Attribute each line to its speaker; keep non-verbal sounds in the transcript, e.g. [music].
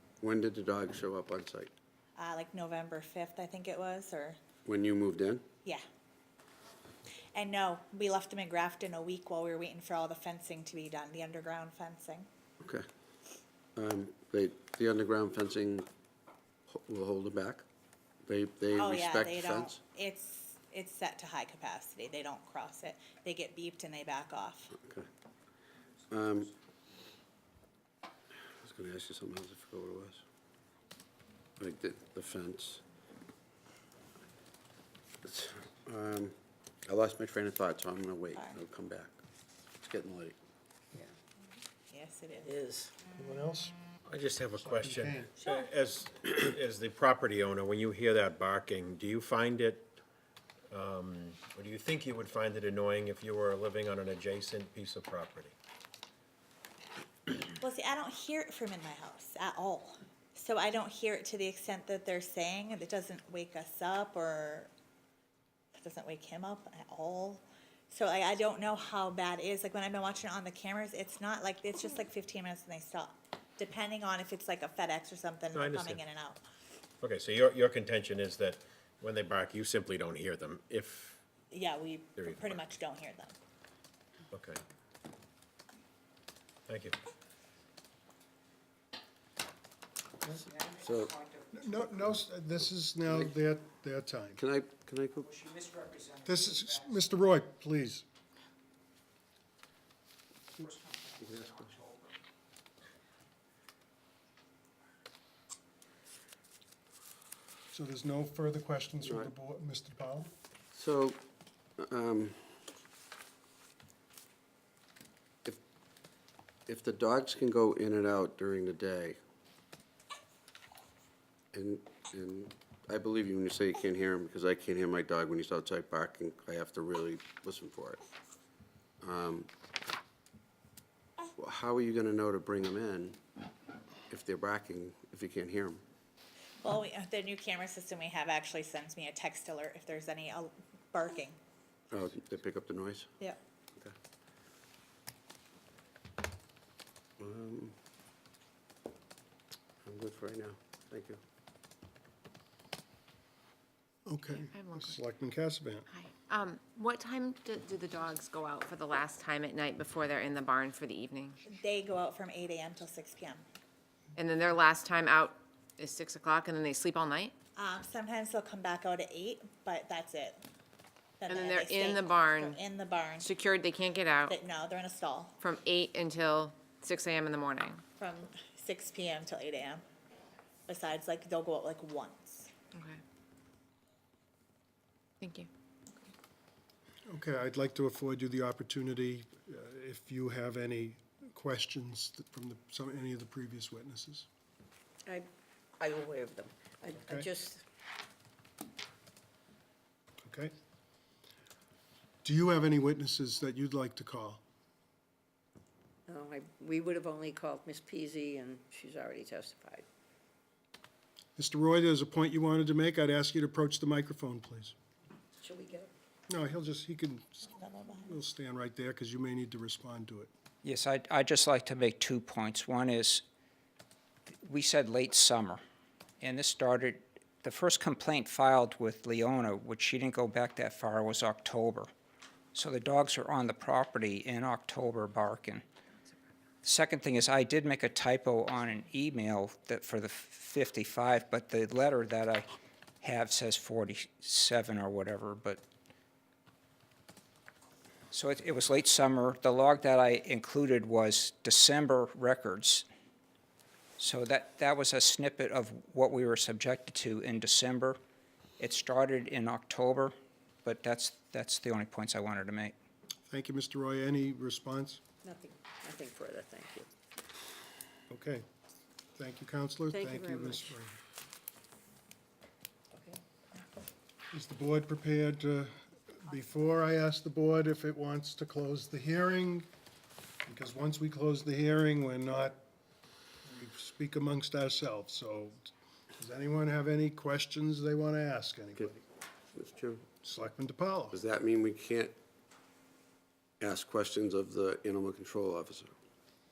Speaker 1: When did the dog show up on site?
Speaker 2: uh, like November fifth, I think it was, or,
Speaker 1: When you moved in?
Speaker 2: yeah. And no, we left them in Grafton a week while we were waiting for all the fencing to be done, the underground fencing.
Speaker 1: Okay. Um, They, the underground fencing ho- will hold it back? They, they
Speaker 2: Oh, yeah,
Speaker 1: respect
Speaker 2: they
Speaker 1: the
Speaker 2: don't,
Speaker 1: fence?
Speaker 2: it's, it's set to high capacity, they don't cross it, they get beeped and they back off.
Speaker 1: Okay. Um, I was gonna ask you something else, I forgot what it was. Like the, the fence. It's, um, I lost my train of thought, so I'm gonna wait,
Speaker 2: Alright.
Speaker 1: I'll come back. It's getting late.
Speaker 2: Yes, it is.
Speaker 3: Is.
Speaker 4: Anyone else?
Speaker 5: I just have a question. As, [clears throat] as the property owner, when you hear that barking, do you find it, um, or do you think you would find it annoying if you were living on an adjacent piece of property?
Speaker 2: Well, see, I don't hear it from in my house at all. So I don't hear it to the extent that they're saying, and it doesn't wake us up or it doesn't wake him up at all. So I, I don't know how bad it is. Like when I've been watching it on the cameras, it's not like, it's just like fifteen minutes and they stop. Depending on if it's like a FedEx or something,
Speaker 5: No, I
Speaker 2: they're coming
Speaker 5: understand.
Speaker 2: in and out.
Speaker 5: Okay, so your, your contention is that when they bark, you simply don't hear them, if,
Speaker 2: Yeah, we
Speaker 5: There you
Speaker 2: pretty
Speaker 5: go.
Speaker 2: much don't hear them.
Speaker 5: okay. Thank you.
Speaker 1: So,
Speaker 4: No, no, s- this is now their, their time.
Speaker 1: can I, can I go?
Speaker 4: This is, Mr. Roy, please. So there's no further questions from the board, Mr. Powell?
Speaker 1: So, um, if, if the dogs can go in and out during the day, and, and I believe you when you say you can't hear him, because I can't hear my dog when he's outside barking, I have to really listen for it. Um, well, How are you gonna know to bring him in if they're barking, if you can't hear him?
Speaker 2: Well, we, uh, the new camera system we have actually sends me a text alert if there's any al- barking.
Speaker 1: Oh, they pick up the noise?
Speaker 2: Yep.
Speaker 1: Okay. Um, I'm good for right now. Thank you.
Speaker 4: Okay.
Speaker 6: I have one
Speaker 4: Selectman Cassavant.
Speaker 6: Hi. Um, what time do, do the dogs go out for the last time at night before they're in the barn for the evening?
Speaker 2: They go out from eight AM till six PM.
Speaker 6: And then their last time out is six o'clock and then they sleep all night?
Speaker 2: Um, sometimes they'll come back out at eight, but that's it.
Speaker 6: And then
Speaker 2: they-
Speaker 6: they're
Speaker 2: they
Speaker 6: in
Speaker 2: stay-
Speaker 6: the barn.
Speaker 2: They're in the barn.
Speaker 6: Secured, they can't get out
Speaker 2: They- No, they're in a stall
Speaker 6: from eight until six AM in the morning.
Speaker 2: from six PM till eight AM. Besides, like, they'll go out like once.
Speaker 6: Okay. Thank you.
Speaker 4: Okay, I'd like to afford you the opportunity, uh, if you have any questions th- from the, some, any of the previous witnesses.
Speaker 3: I, I'm aware of them. I, I
Speaker 4: Okay.
Speaker 3: just,
Speaker 4: Okay. Do you have any witnesses that you'd like to call?
Speaker 3: no, I, we would have only called Miss Peasy, and she's already testified.
Speaker 4: Mr. Roy, there's a point you wanted to make. I'd ask you to approach the microphone, please.
Speaker 3: Shall we get?
Speaker 4: No, he'll just, he can, he'll stand right there because you may need to respond to it.
Speaker 7: Yes, I'd, I'd just like to make two points. One is, we said late summer, and this started, the first complaint filed with Leona, which she didn't go back that far, was October. So the dogs are on the property in October barking. Second thing is, I did make a typo on an email that, for the 55, but the letter that I have says 47 or whatever, but so it, it was late summer. The log that I included was December records. So that, that was a snippet of what we were subjected to in December. It started in October, but that's, that's the only points I wanted to make.
Speaker 4: Thank you, Mr. Roy. Any response?
Speaker 3: Nothing, nothing further, thank you.
Speaker 4: Okay. Thank you, Counselor.
Speaker 3: Thank you very
Speaker 4: Ms.
Speaker 3: much.
Speaker 4: Spring.
Speaker 3: Okay.
Speaker 4: Is the board prepared to, before I ask the board if it wants to close the hearing? Because once we close the hearing, we're not, we speak amongst ourselves, so does anyone have any questions they want to ask anybody?
Speaker 1: Mr. Chairman,
Speaker 4: Selectman DiPaolo?
Speaker 1: does that mean we can't ask questions of the animal control officer?